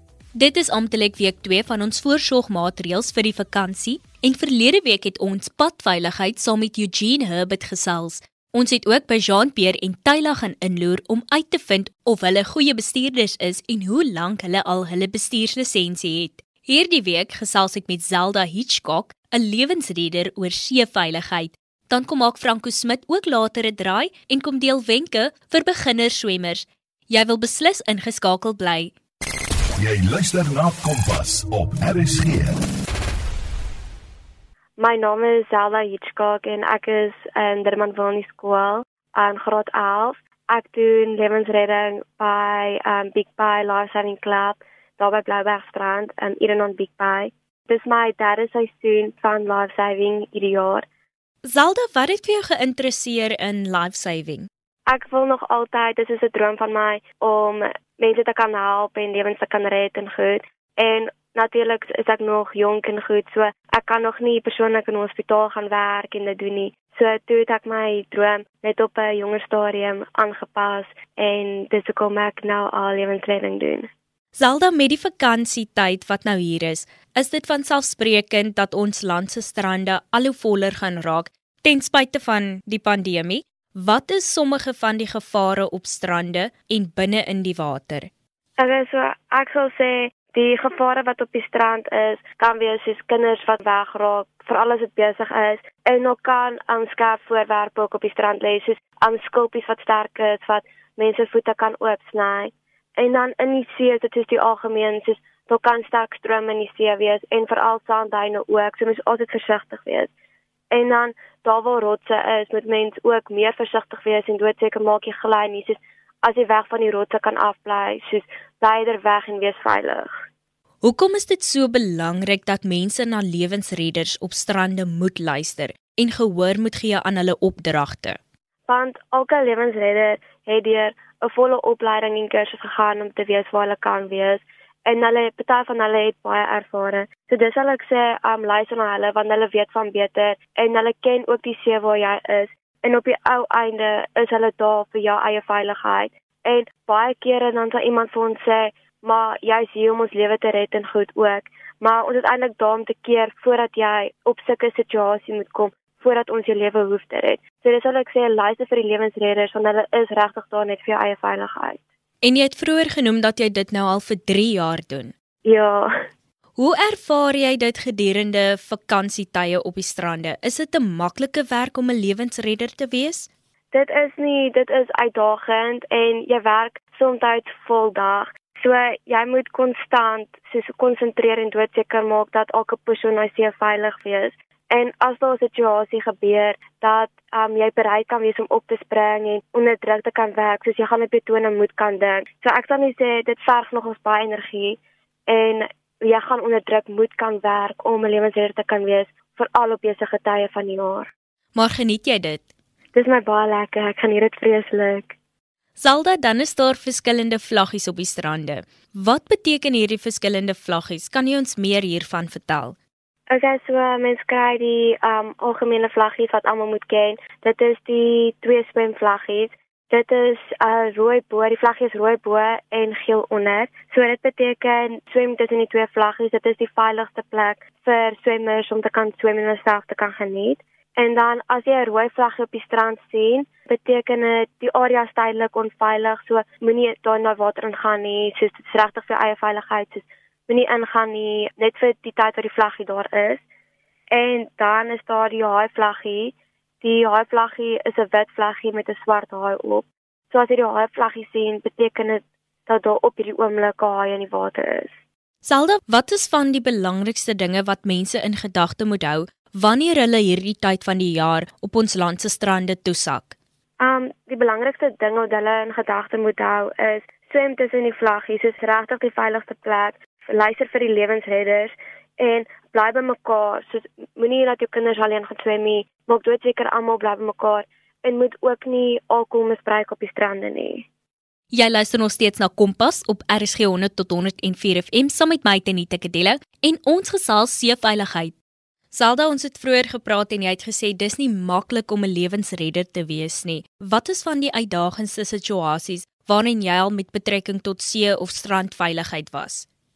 Dit is amptelik week 2 van ons voorsorgmaatreëls vir die vakansie en verlede week het ons padveiligheid saam met Eugene Herbert gesels. Ons het ook by Jean-Pierre en Tyla gaan inloer om uit te vind of hulle goeie bestuurders is en hoe lank hulle al hulle bestuurslisensie het. Hierdie week gesels ek met Zelda Hitchcock, 'n lewensredder oor seeveiligheid. Dan kom maak Franco Smit ook later 'n draai en kom deel wenke vir beginner swemmers. Jy wil beslis ingeskakel bly. Jy luister na Kompas op RSG. My naam is Zelda Hitchcock en ek is in Dermanwani skool in graad 11. Ek doen lewensredding by um Big Bay Life Saving Club daar by Bloubergstrand in Edenon Big Bay. Dis my derde seisoen van life saving hierdie jaar. Zelda, wat het vir jou geïnteresseer in life saving? Ek wil nog altyd, dit is 'n droom van my om mense te kan help en lewens te kan red en goed. En natuurlik is ek nog jonk en goed, so ek kan nog nie persoonlik in 'n hospitaal gaan werk en dit doen nie. So toe het ek my droom net op 'n jonger stadium aangepas en dis hoekom ek nou al lewensredding doen. Zelda met die vakansietyd wat nou hier is, is dit van selfsprekend dat ons land se strande al hoe voller gaan raak ten spyte van die pandemie. Wat is sommige van die gevare op strande en binne in die water? Okay, so ek sal sê Die gevare wat op die strand is, kan wees soos kinders wat wegraak, veral as dit besig is, en ook kan aanskaf voorwerpe op die strand lê, soos aan skulpies wat sterk is wat mense voete kan oopsny. En dan in die see, dit is die algemeen, soos daar kan sterk strome in die see wees en veral sandduine ook, so mens altyd versigtig wees. En dan daar waar rotse is, moet mens ook meer versigtig wees en doodseker maak jy gly nie, soos as jy weg van die rotse kan afbly, soos blyder weg en wees veilig. Hoekom is dit so belangrik dat mense na lewensredders op strande moet luister en gehoor moet gee aan hulle opdragte? Want elke lewensredder het deur 'n volle opleiding en kursus gegaan om te weet waar hulle kan wees en hulle party van hulle het baie ervare. So dis al ek sê, um luister na hulle want hulle weet van beter en hulle ken ook die see waar jy is en op die ou einde is hulle daar vir jou eie veiligheid. En baie kere dan sal iemand vir ons sê maar jy's hier om ons lewe te red en goed ook. Maar ons is eintlik daar om te keer voordat jy op sulke situasie moet kom voordat ons jou lewe hoef te red. So dis al ek sê luister vir die lewensredders want hulle is regtig daar net vir jou eie veiligheid. En jy het vroeër genoem dat jy dit nou al vir 3 jaar doen. Ja. Hoe ervaar jy dit gedurende vakansietye op die strande? Is dit 'n maklike werk om 'n lewensredder te wees? Dit is nie, dit is uitdagend en jy werk soms vol dag. So jy moet konstant soos konsentreer en doodseker maak dat elke persoon hy se veilig wees. En as daar 'n situasie gebeur dat um, jy bereid kan wees om op te spring en onder druk te kan werk, soos jy gaan op jou tone moet kan dink. So ek sal nie sê dit verg nog ons baie energie en jy gaan onder druk moet kan werk om 'n lewensredder te kan wees vir al op besige tye van die jaar. Maar geniet jy dit? Dis my baie lekker. Ek geniet dit vreeslik. Salda, dan is daar verskillende vlaggies op die strande. Wat beteken hierdie verskillende vlaggies? Kan jy ons meer hiervan vertel? Okay, so mens kry die um algemene vlaggies wat almal moet ken. Dit is die twee swemvlaggies. Dit is 'n uh, rooi bo, die vlaggie is rooi bo en geel onder. So dit beteken swem tussen die twee vlaggies. Dit is die veiligste plek vir swemmers om te kan swem en homself te kan geniet. En dan as jy 'n rooi vlag op die strand sien, beteken dit die area is tydelik onveilig, so moenie daar na water ingaan nie, soos dit is regtig vir eie veiligheid, soos moenie ingaan nie net vir die tyd wat die vlaggie daar is. En dan is daar die haai vlaggie. Die haai vlaggie is 'n wit vlaggie met 'n swart haai op. So as jy die haai vlaggie sien, beteken dit dat daar op hierdie oomblik 'n haai in die water is. Salda, wat is van die belangrikste dinge wat mense in gedagte moet hou wanneer hulle hierdie tyd van die jaar op ons land se strande toesak? Um die belangrikste ding wat hulle in gedagte moet hou is swem tussen die vlaggies, is regtig die veiligste plek. Luister vir die lewensredders en bly by mekaar. So moenie laat jou kinders alleen gaan swem nie. Maak doodseker almal bly by mekaar en moet ook nie alkohol misbruik op die strande nie. Jy luister nog steeds na Kompas op RSG 100 tot 104 FM saam met my Tenita Kadello en ons gesels seeveiligheid. Salda ons het vroeër gepraat en jy het gesê dis nie maklik om 'n lewensredder te wees nie. Wat is van die uitdagendste situasies waarin jy al met betrekking tot see of strandveiligheid was?